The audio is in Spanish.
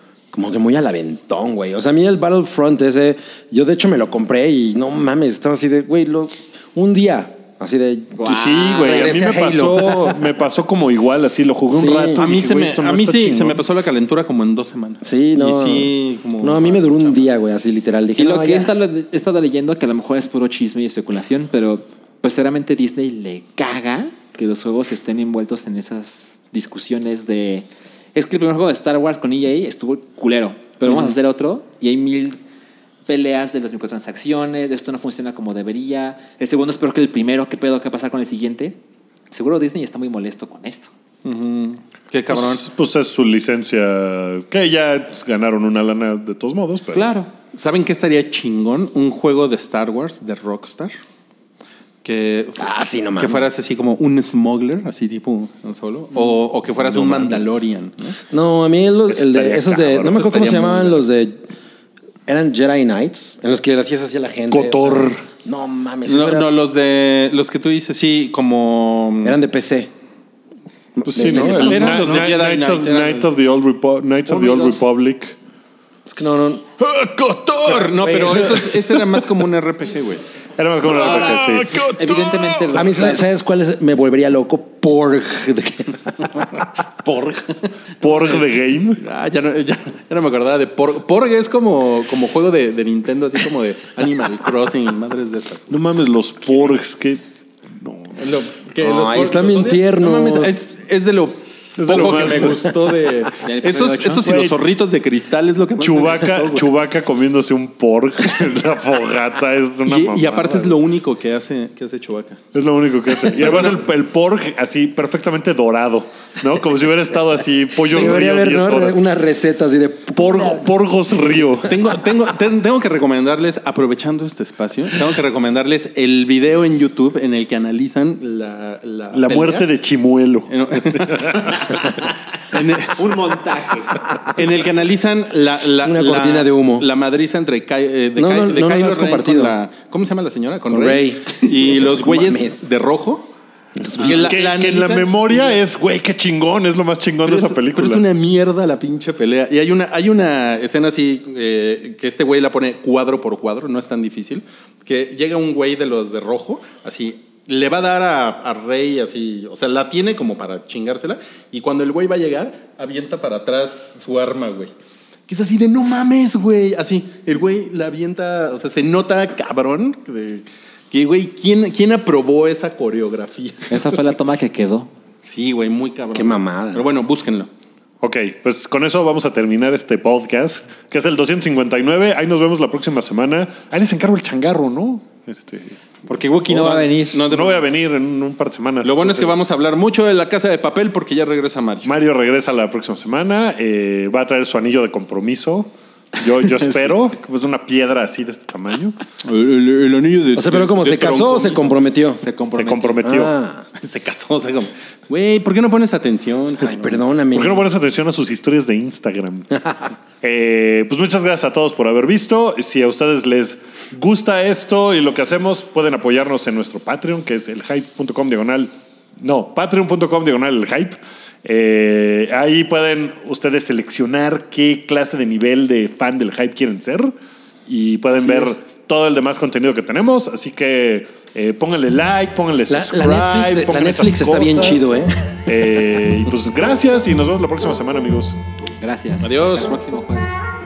como que muy al aventón, güey. O sea, a mí el Battlefront ese, yo de hecho me lo compré y no mames, estaba así de, güey, lo- un día, así de... Pues sí, güey. A mí Regresé me a Halo. pasó, me pasó como igual, así lo jugué Sí. un rato. y A mí, dije, se "Güey, me, esto no a mí está sí se chingón". me pasó la calentura como en dos semanas. Sí, no. Y sí, como- ah, no, a mí me duró un día, güey, así literal. Dije, Y lo "No, que ya". he estado, he estado leyendo, que a lo mejor es puro chisme y especulación, pero pues claramente Disney le caga que los juegos estén envueltos en esas discusiones de... Es que el primer juego de Star Wars con EA estuvo culero, pero vamos a hacer otro y hay mil peleas de las microtransacciones, de esto no funciona como debería, el segundo es peor que el primero, ¿qué pedo? ¿Qué va a pasar con el siguiente? Seguro Disney está muy molesto con esto. Qué cabrón. Pues, pues es su licencia, que ya ganaron una lana de todos modos, pero Claro. ¿Saben qué estaría chingón? Un juego de Star Wars de Rockstar. Que, Ah, sí, no mames. que fueras así como un smuggler, así tipo un solo. O, o que fueras un Mandalorian. ¿no? No, a mí los- Eso el de, estaría esos de... cabrón, No me eso acuerdo cómo se estaría muy llamaban bueno. los de... Eran Jedi Knights, en los que las hacías hacia la gente. Cotor. o sea, no mames, No, eso era- no, los de los que tú dices, sí, como. mm, eran de PC. pues sí, ¿no? de- El eran Knight- los de Knight- Jedi Knights of- Knight, eran- Knights of the Old Repo- Knights of the Old Uno y dos. Republic. Es que no, no... ¡Ah, ¡Cotor! No, Güey. pero eso, es- ese era más como un RPG, güey. Era más como una Ah, RPG, sí. Evidentemente... A mí, ¿sabes sabes cuál es? Me volvería loco. Porg. Porg. Por the game. Ah, ya no, ya, ya no me acordaba de Porg. Porg es como, como juego de, de Nintendo, así como de Animal Crossing y madres de estas. No mames, los porgs, que Lo- que Ay, los Porg están los bien odian. tiernos. No mames, es, es de lo Es de poco lo que más- me gustó de... Esos, esos y Güey. los zorritos de cristal es lo que más me Chubaca, gustó, güey. Chubaca comiéndose un porg en la fogata es una Y, y mamada, aparte es lo único que hace, que hace Chubaca. Es lo único que hace. Y además el, el porg así perfectamente dorado, ¿no? Como si hubiera estado así pollo río Debería haber 10 ¿no? horas. unas recetas así de... Porgo- porgos río. Tengo, tengo, ten- tengo que recomendarles, aprovechando este espacio, tengo que recomendarles el video en YouTube en el que analizan la... La, La pelea. muerte de Chimuelo. En el- Un montaje. En el que analizan la, la- Una la- cortina de humo. La madriza entre Ky- eh, de No, Ky- no, de no, no Kylo lo has Ren compartido. con la- ¿Cómo se llama la señora? Con Con Rey. Rey. Y los No güeyes mames. pues, de rojo. Que, que en la analizan. memoria es, güey, qué chingón, es lo más chingón Pero de es, esa película. pero es una mierda la pinche pelea. Y hay una, hay una escena así eh, que este güey la pone cuadro por cuadro, no es tan difícil. Que llega un güey de los de rojo, así, le va a dar a, a Rey, así, o sea, la tiene como para chingársela. Y cuando el güey va a llegar, avienta para atrás su arma, güey. Que es así de no mames, güey. Así, el güey la avienta, o sea, se nota cabrón. de- que, güey, ¿quién, ¿quién aprobó esa coreografía? Esa fue la toma que quedó. Sí, güey, muy cabrón. Qué mamada. Pero bueno, búsquenlo. Ok, pues con eso vamos a terminar este podcast, que es el 259. Ahí nos vemos la próxima semana. Ahí les encargo el changarro, ¿no? Este, Porque Wookie no va a venir. No no, te voy a venir en un par de semanas. Lo bueno es que Entonces, vamos a hablar mucho de la casa de papel porque ya regresa Mario. Mario regresa la próxima semana, eh, va a traer su anillo de compromiso. Yo, yo espero, pues una piedra así de este tamaño. El, el- el anillo de. O sea, pero de- como de se casó o se troncomiso. comprometió. Se Se comprometió. comprometió. Ah. Se casó, se comprometió. Güey, ¿por qué no pones atención? Ay, perdóname. ¿Por qué no pones atención a sus historias de Instagram? Eh, pues muchas gracias a todos por haber visto. Si a ustedes les gusta esto y lo que hacemos, pueden apoyarnos en nuestro Patreon, que es el hype.com diagonal. No, patreon.com diagonal el hype. Eh, ahí pueden ustedes seleccionar qué clase de nivel de fan del hype quieren ser y pueden ver todo el demás contenido que tenemos. Así que eh, pónganle like, pónganle La- la subscribe. Netflix- la pónganle esas Netflix está bien cosas. chido, ¿eh? Eh, y pues gracias y nos vemos la próxima semana, amigos. Gracias. Adiós. Hasta el próximo jueves.